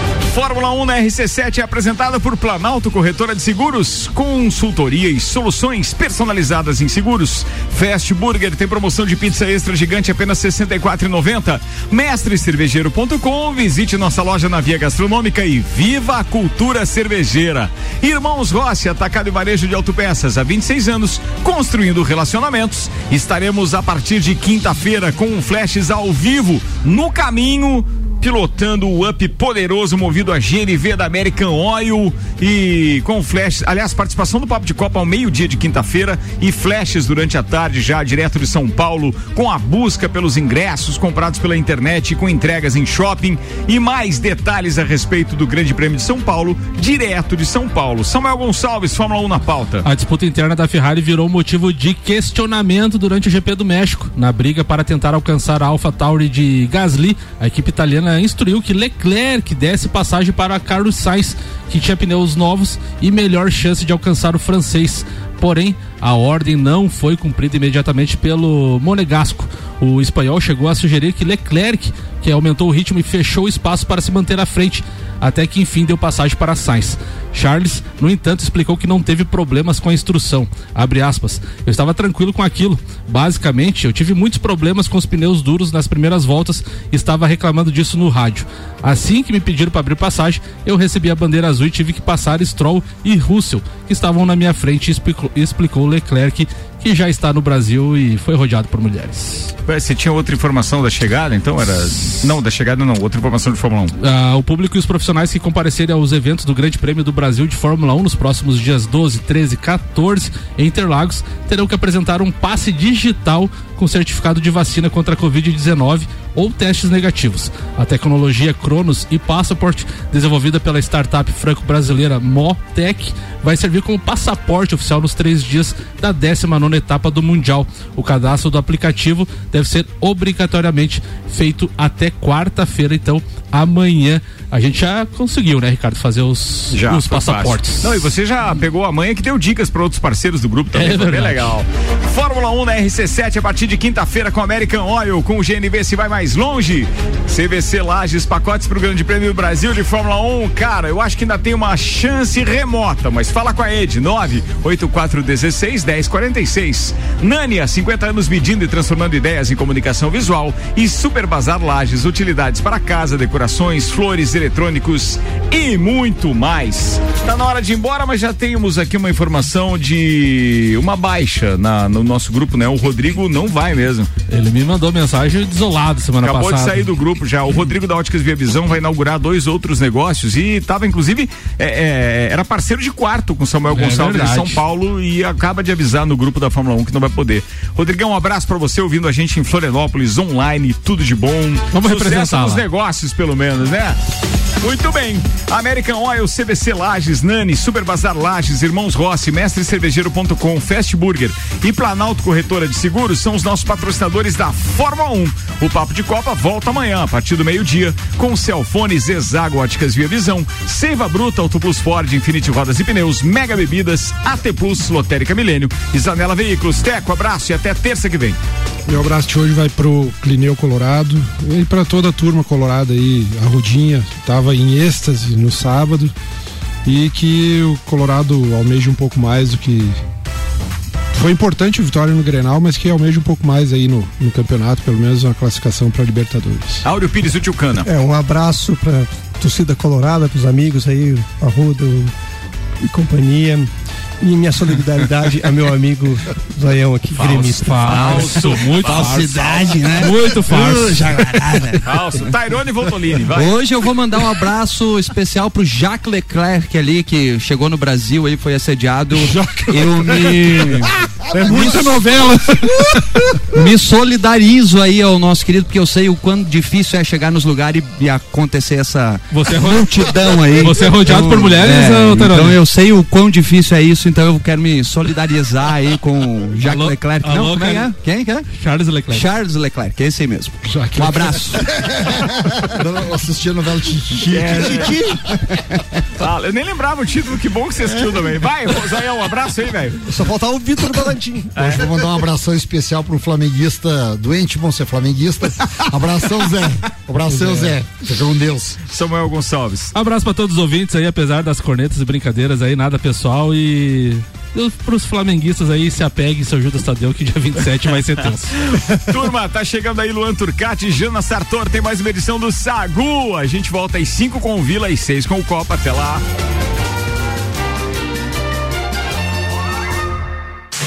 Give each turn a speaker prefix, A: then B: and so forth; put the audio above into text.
A: Fórmula 1 na RC7 é apresentada por Planalto Corretora de Seguros, consultoria e soluções personalizadas em seguros. Fast Burger tem promoção de pizza extra gigante apenas R$ 64,90. Mestrecervejeiro.com, visite nossa loja na Via Gastronômica e viva a cultura cervejeira. Irmãos Rossi, atacado e varejo de autopeças há 26 anos, construindo relacionamentos. Estaremos a partir de quinta-feira com flashes ao vivo no caminho pilotando o up poderoso movido a GNV da American Oil e com flashes. Aliás, participação do Papo de Copa ao meio-dia de quinta-feira e flashes durante a tarde já direto de São Paulo com a busca pelos ingressos comprados pela internet com entregas em shopping e mais detalhes a respeito do Grande Prêmio de São Paulo direto de São Paulo. Samuel Gonçalves, Fórmula 1 na pauta.
B: A disputa interna da Ferrari virou motivo de questionamento durante o GP do México. Na briga para tentar alcançar a Alpha Tauri de Gasly, a equipe italiana instruiu que Leclerc desse passagem para Carlos Sainz, que tinha pneus novos e melhor chance de alcançar o francês. Porém, a ordem não foi cumprida imediatamente pelo Monegasco. O espanhol chegou a sugerir que Leclerc, que aumentou o ritmo e fechou o espaço para se manter à frente, até que enfim deu passagem para Sainz. Charles, no entanto, explicou que não teve problemas com a instrução. Aspas. Eu estava tranquilo com aquilo. Basicamente, eu tive muitos problemas com os pneus duros nas primeiras voltas e estava reclamando disso no rádio. Assim que me pediram para abrir passagem, eu recebi a bandeira azul e tive que passar Stroll e Russell, que estavam na minha frente, explicou, explicou Leclerc que já está no Brasil e foi rodeado por mulheres.
A: Você tinha outra informação da chegada, então? Era. Não, da chegada não, outra informação de Fórmula 1.
B: Ah, o público e os profissionais que comparecerem aos eventos do Grande Prêmio do Brasil de Fórmula 1 nos próximos dias 12, 13 e 14 em Interlagos terão que apresentar um passe digital com certificado de vacina contra a Covid-19 ou testes negativos. A tecnologia Cronos e Passport, desenvolvida pela startup franco-brasileira Motec, vai servir como passaporte oficial nos três dias da 19 etapa do Mundial. O cadastro do aplicativo deve ser obrigatoriamente feito até quarta-feira, então amanhã a gente já conseguiu, né, Ricardo, fazer os, já, os passaportes.
A: Fácil. Não, e você já pegou a manhã que deu dicas para outros parceiros do grupo também, é foi bem legal. Fórmula 1 na RC7 a partir de quinta-feira com American Oil, com o GNV se vai mais longe. CVC Lages, pacotes para o Grande Prêmio do Brasil de Fórmula 1. Cara, eu acho que ainda tem uma chance remota, mas fala com a Ed, 98416 1046. Nânia, 50 anos medindo e transformando ideias em comunicação visual e Super Bazar Lages, utilidades para casa, decorações, flores, eletrônicos e muito mais. Tá na hora de ir embora, mas já temos aqui uma informação de uma baixa na, no nosso grupo, né? O Rodrigo não vai mesmo.
B: Ele me mandou mensagem desolado semana
A: Acabou
B: passada.
A: Acabou de sair do grupo já. O Rodrigo da Óticas Via Visão vai inaugurar dois outros negócios e tava inclusive é, é, era parceiro de quarto com Samuel é Gonçalves de São Paulo e acaba de avisar no grupo da Fórmula 1 que não vai poder. Rodrigão, um abraço para você ouvindo a gente em Florianópolis online, tudo de bom.
B: Vamos representar
A: os negócios pelo menos, né? Muito bem. American Oil, CBC Lages, Nani, Super Bazar Lages, Irmãos Rossi, Mestre Cervejeiro.com, Fast Burger e Planalto Corretora de Seguros são os nossos patrocinadores da Fórmula 1. O Papo de Copa volta amanhã, a partir do meio-dia, com Celfone, Zezago Óticas Via Visão, Seiva Bruta, Auto Plus Ford, Infinity Rodas e Pneus, Mega Bebidas, AT Plus, Lotérica Milênio Zanela Veículos. Teco, abraço e até terça que vem.
C: Meu abraço de hoje vai pro Clineu Colorado e para toda a turma colorada aí, a Rodinha tava em êxtase no sábado e que o Colorado almeja um pouco mais do que foi importante a vitória no Grenal, mas que almeja um pouco mais aí no, no campeonato, pelo menos uma classificação para Libertadores.
A: Áureo Pires do Tchucana.
D: É, um abraço para torcida colorada, para os amigos aí, Arruda e companhia. E minha solidariedade a meu amigo Zoião aqui,
B: falso, gremista. Falso, muito falsidade, né? Muito falso.
A: Uh, falso. Tairone Voltolini, vai.
E: Hoje eu vou mandar um abraço especial pro Jacques Leclerc ali, que chegou no Brasil aí, foi assediado. eu me.
B: É muita novela.
E: me solidarizo aí ao nosso querido, porque eu sei o quão difícil é chegar nos lugares e, e acontecer essa
B: Você é
E: multidão aí.
B: Você é rodeado então, por mulheres, é,
E: Então eu sei o quão difícil é isso, então eu quero me solidarizar aí com o Jacques alô, Leclerc. Alô, Não, como é, é? Quem? Quem?
B: Charles Leclerc.
E: Charles Leclerc, esse aí mesmo. Jacques um abraço.
F: Assistia a novela Titi. É,
A: Fala, eu nem lembrava o título, que bom que você assistiu também. Vai, Rosael, um abraço aí, velho.
D: Só faltava o Vitor
F: É. Hoje vou mandar um abração especial pro flamenguista doente, bom ser flamenguista. Abração, Zé. Abração, Zé. Seja um Deus.
A: Samuel Gonçalves.
B: Abraço para todos os ouvintes aí, apesar das cornetas e brincadeiras aí, nada pessoal e para os flamenguistas aí, se apegue seu Judas Tadeu, que dia 27 vai ser tenso.
A: Turma, tá chegando aí Luan Turcati, Jana Sartor, tem mais uma edição do Sagu. A gente volta às 5 com o Vila e 6 com o Copa. Até lá.